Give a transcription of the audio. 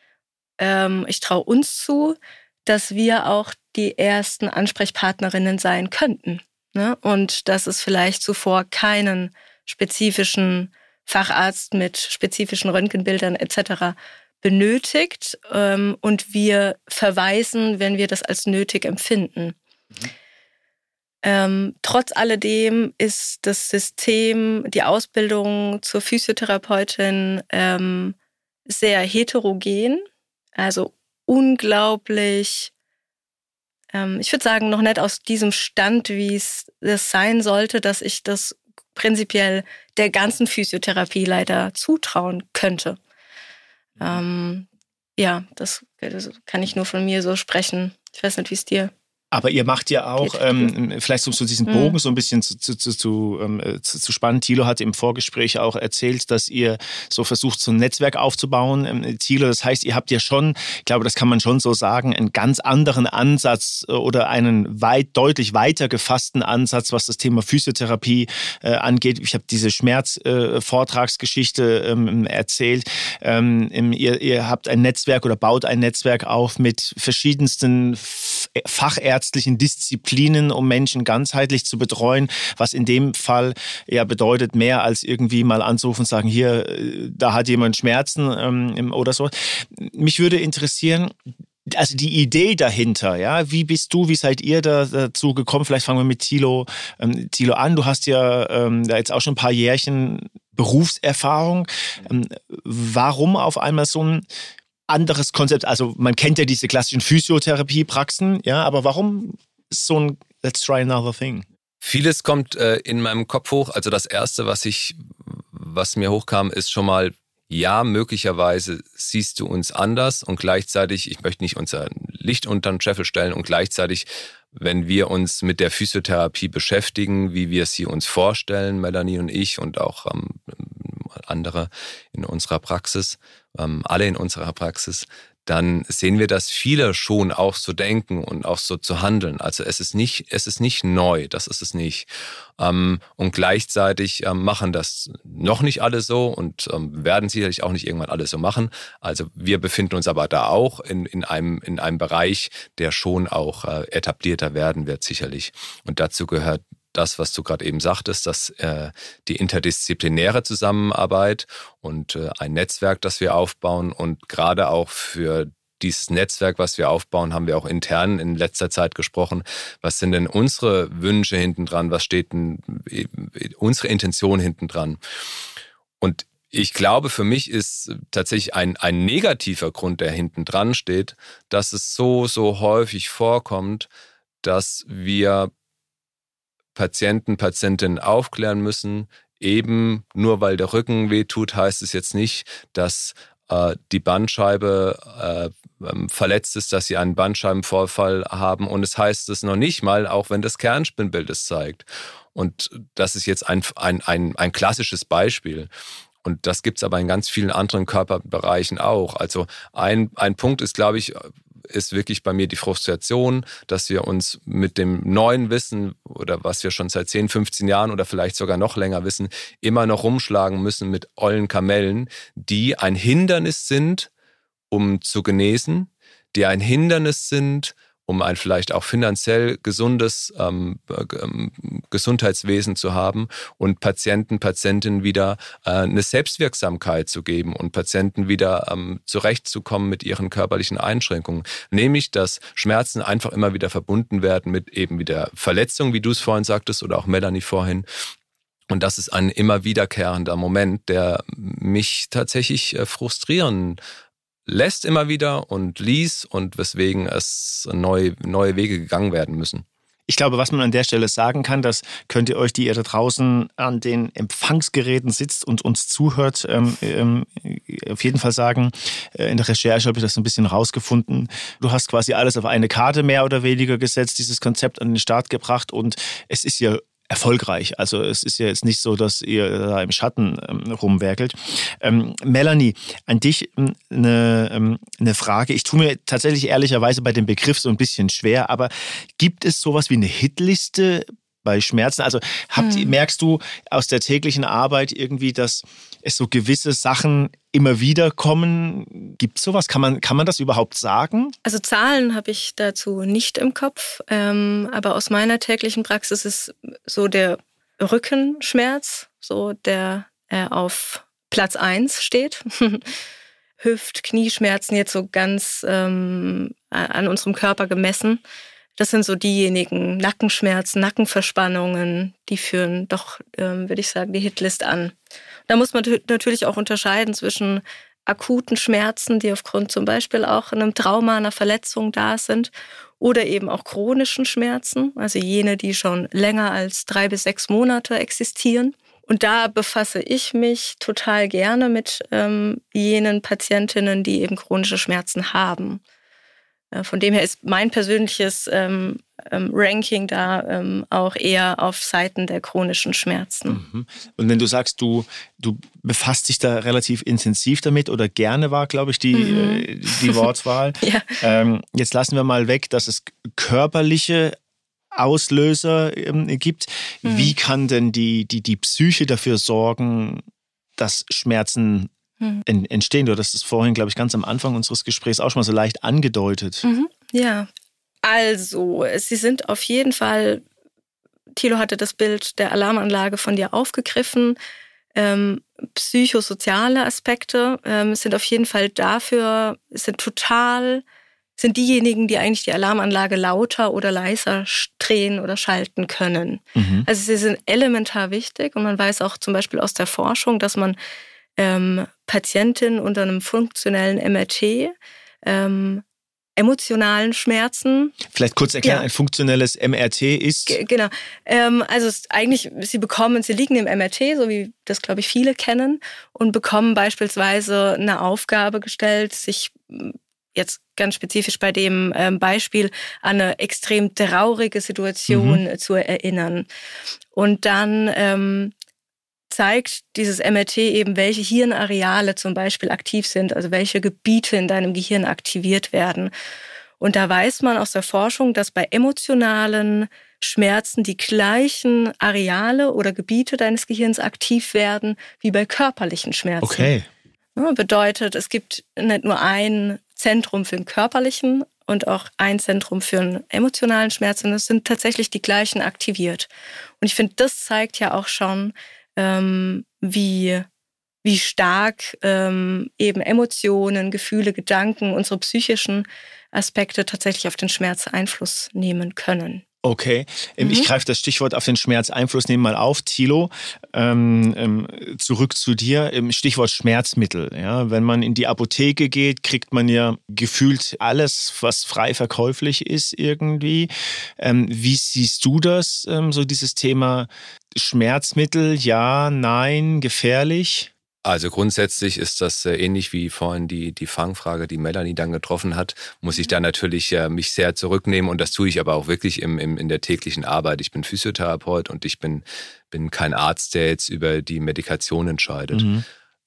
ähm, ich traue uns zu, dass wir auch die ersten Ansprechpartnerinnen sein könnten. Ne? Und dass es vielleicht zuvor keinen spezifischen Facharzt mit spezifischen Röntgenbildern etc benötigt ähm, und wir verweisen, wenn wir das als nötig empfinden. Mhm. Ähm, trotz alledem ist das System, die Ausbildung zur Physiotherapeutin ähm, sehr heterogen, also unglaublich, ähm, ich würde sagen, noch nicht aus diesem Stand, wie es das sein sollte, dass ich das prinzipiell der ganzen Physiotherapie leider zutrauen könnte. Ähm, ja, das, das kann ich nur von mir so sprechen. Ich weiß nicht, wie es dir aber ihr macht ja auch, ähm, vielleicht um so diesen mhm. Bogen so ein bisschen zu, zu, zu, ähm, zu, zu spannen. Thilo hat im Vorgespräch auch erzählt, dass ihr so versucht, so ein Netzwerk aufzubauen. Ähm, Thilo, das heißt, ihr habt ja schon, ich glaube, das kann man schon so sagen, einen ganz anderen Ansatz äh, oder einen weit, deutlich weiter gefassten Ansatz, was das Thema Physiotherapie äh, angeht. Ich habe diese Schmerzvortragsgeschichte äh, ähm, erzählt. Ähm, ihr, ihr habt ein Netzwerk oder baut ein Netzwerk auf mit verschiedensten Fachärzten, ärztlichen Disziplinen, um Menschen ganzheitlich zu betreuen, was in dem Fall ja bedeutet, mehr als irgendwie mal anzurufen und sagen, hier, äh, da hat jemand Schmerzen ähm, oder so. Mich würde interessieren, also die Idee dahinter, ja, wie bist du, wie seid ihr da, dazu gekommen? Vielleicht fangen wir mit Thilo, ähm, Thilo an. Du hast ja ähm, da jetzt auch schon ein paar Jährchen Berufserfahrung. Ähm, warum auf einmal so ein anderes Konzept. Also man kennt ja diese klassischen Physiotherapiepraxen, ja, aber warum so ein Let's try another thing? Vieles kommt äh, in meinem Kopf hoch. Also das erste, was ich, was mir hochkam, ist schon mal ja, möglicherweise siehst du uns anders und gleichzeitig, ich möchte nicht unser Licht unter den Scheffel stellen und gleichzeitig, wenn wir uns mit der Physiotherapie beschäftigen, wie wir sie uns vorstellen, Melanie und ich und auch ähm, andere in unserer Praxis, ähm, alle in unserer Praxis, dann sehen wir, dass viele schon auch so denken und auch so zu handeln. Also es ist nicht, es ist nicht neu, das ist es nicht. Ähm, und gleichzeitig ähm, machen das noch nicht alle so und ähm, werden sicherlich auch nicht irgendwann alle so machen. Also wir befinden uns aber da auch in, in, einem, in einem Bereich, der schon auch äh, etablierter werden wird, sicherlich. Und dazu gehört das, was du gerade eben sagtest, dass äh, die interdisziplinäre Zusammenarbeit und äh, ein Netzwerk, das wir aufbauen und gerade auch für dieses Netzwerk, was wir aufbauen, haben wir auch intern in letzter Zeit gesprochen. Was sind denn unsere Wünsche hinten dran? Was steht denn äh, unsere Intention hinten dran? Und ich glaube, für mich ist tatsächlich ein, ein negativer Grund, der hinten dran steht, dass es so, so häufig vorkommt, dass wir Patienten, Patientinnen aufklären müssen. Eben nur weil der Rücken wehtut, heißt es jetzt nicht, dass äh, die Bandscheibe äh, ähm, verletzt ist, dass sie einen Bandscheibenvorfall haben. Und es heißt es noch nicht mal, auch wenn das Kernspinnbild es zeigt. Und das ist jetzt ein, ein, ein, ein klassisches Beispiel. Und das gibt es aber in ganz vielen anderen Körperbereichen auch. Also ein, ein Punkt ist, glaube ich, ist wirklich bei mir die Frustration, dass wir uns mit dem neuen Wissen oder was wir schon seit 10, 15 Jahren oder vielleicht sogar noch länger wissen, immer noch rumschlagen müssen mit ollen Kamellen, die ein Hindernis sind, um zu genesen, die ein Hindernis sind, um ein vielleicht auch finanziell gesundes ähm, ähm, Gesundheitswesen zu haben und Patienten, Patientinnen wieder äh, eine Selbstwirksamkeit zu geben und Patienten wieder ähm, zurechtzukommen mit ihren körperlichen Einschränkungen. Nämlich, dass Schmerzen einfach immer wieder verbunden werden mit eben wieder Verletzungen, wie du es vorhin sagtest, oder auch Melanie vorhin, und das ist ein immer wiederkehrender Moment, der mich tatsächlich äh, frustrieren lässt immer wieder und ließ und weswegen es neue, neue Wege gegangen werden müssen. Ich glaube, was man an der Stelle sagen kann, das könnt ihr euch, die ihr da draußen an den Empfangsgeräten sitzt und uns zuhört, ähm, ähm, auf jeden Fall sagen. Äh, in der Recherche habe ich das ein bisschen rausgefunden. Du hast quasi alles auf eine Karte mehr oder weniger gesetzt, dieses Konzept an den Start gebracht und es ist ja erfolgreich. Also es ist ja jetzt nicht so, dass ihr da im Schatten ähm, rumwerkelt. Ähm, Melanie, an dich ähm, eine, ähm, eine Frage. Ich tue mir tatsächlich ehrlicherweise bei dem Begriff so ein bisschen schwer, aber gibt es sowas wie eine Hitliste bei Schmerzen? Also habt, hm. merkst du aus der täglichen Arbeit irgendwie, dass es so gewisse Sachen immer wieder kommen? Gibt es sowas? Kann man, kann man das überhaupt sagen? Also Zahlen habe ich dazu nicht im Kopf, ähm, aber aus meiner täglichen Praxis ist so der Rückenschmerz, so der äh, auf Platz 1 steht. Hüft, Knieschmerzen jetzt so ganz ähm, an unserem Körper gemessen. Das sind so diejenigen Nackenschmerzen, Nackenverspannungen, die führen doch, ähm, würde ich sagen, die Hitlist an. Da muss man natürlich auch unterscheiden zwischen akuten Schmerzen, die aufgrund zum Beispiel auch einem Trauma, einer Verletzung da sind, oder eben auch chronischen Schmerzen, also jene, die schon länger als drei bis sechs Monate existieren. Und da befasse ich mich total gerne mit ähm, jenen Patientinnen, die eben chronische Schmerzen haben. Äh, von dem her ist mein persönliches ähm, ähm, Ranking da ähm, auch eher auf Seiten der chronischen Schmerzen. Mhm. Und wenn du sagst, du, du befasst dich da relativ intensiv damit oder gerne war, glaube ich, die, mhm. äh, die Wortwahl. ja. Ähm, jetzt lassen wir mal weg, dass es körperliche Auslöser ähm, gibt. Mhm. Wie kann denn die, die, die Psyche dafür sorgen, dass Schmerzen mhm. entstehen. Du hast es vorhin, glaube ich, ganz am Anfang unseres Gesprächs auch schon mal so leicht angedeutet. Mhm. Ja, also, sie sind auf jeden Fall, Thilo hatte das Bild der Alarmanlage von dir aufgegriffen. Ähm, psychosoziale Aspekte ähm, sind auf jeden Fall dafür, sind total, sind diejenigen, die eigentlich die Alarmanlage lauter oder leiser drehen oder schalten können. Mhm. Also sie sind elementar wichtig und man weiß auch zum Beispiel aus der Forschung, dass man ähm, Patientinnen unter einem funktionellen MRT ähm, emotionalen Schmerzen. Vielleicht kurz erklären, ja. ein funktionelles MRT ist? G genau. Ähm, also eigentlich, sie bekommen, sie liegen im MRT, so wie das, glaube ich, viele kennen, und bekommen beispielsweise eine Aufgabe gestellt, sich jetzt ganz spezifisch bei dem ähm, Beispiel an eine extrem traurige Situation mhm. zu erinnern. Und dann ähm, zeigt dieses MRT eben, welche Hirnareale zum Beispiel aktiv sind, also welche Gebiete in deinem Gehirn aktiviert werden. Und da weiß man aus der Forschung, dass bei emotionalen Schmerzen die gleichen Areale oder Gebiete deines Gehirns aktiv werden wie bei körperlichen Schmerzen. Okay. Ja, bedeutet, es gibt nicht nur ein Zentrum für den körperlichen und auch ein Zentrum für einen emotionalen Schmerz, sondern es sind tatsächlich die gleichen aktiviert. Und ich finde, das zeigt ja auch schon, ähm, wie, wie stark ähm, eben Emotionen, Gefühle, Gedanken, unsere psychischen Aspekte tatsächlich auf den Schmerz Einfluss nehmen können. Okay, ähm, mhm. ich greife das Stichwort auf den Schmerz Einfluss nehmen mal auf. Thilo, ähm, ähm, zurück zu dir. Stichwort Schmerzmittel. Ja? Wenn man in die Apotheke geht, kriegt man ja gefühlt alles, was frei verkäuflich ist irgendwie. Ähm, wie siehst du das, ähm, so dieses Thema Schmerzmittel? Ja, nein, gefährlich? Also grundsätzlich ist das äh, ähnlich wie vorhin die, die Fangfrage, die Melanie dann getroffen hat, muss ich da natürlich äh, mich sehr zurücknehmen und das tue ich aber auch wirklich im, im, in der täglichen Arbeit. Ich bin Physiotherapeut und ich bin, bin kein Arzt, der jetzt über die Medikation entscheidet. Mhm.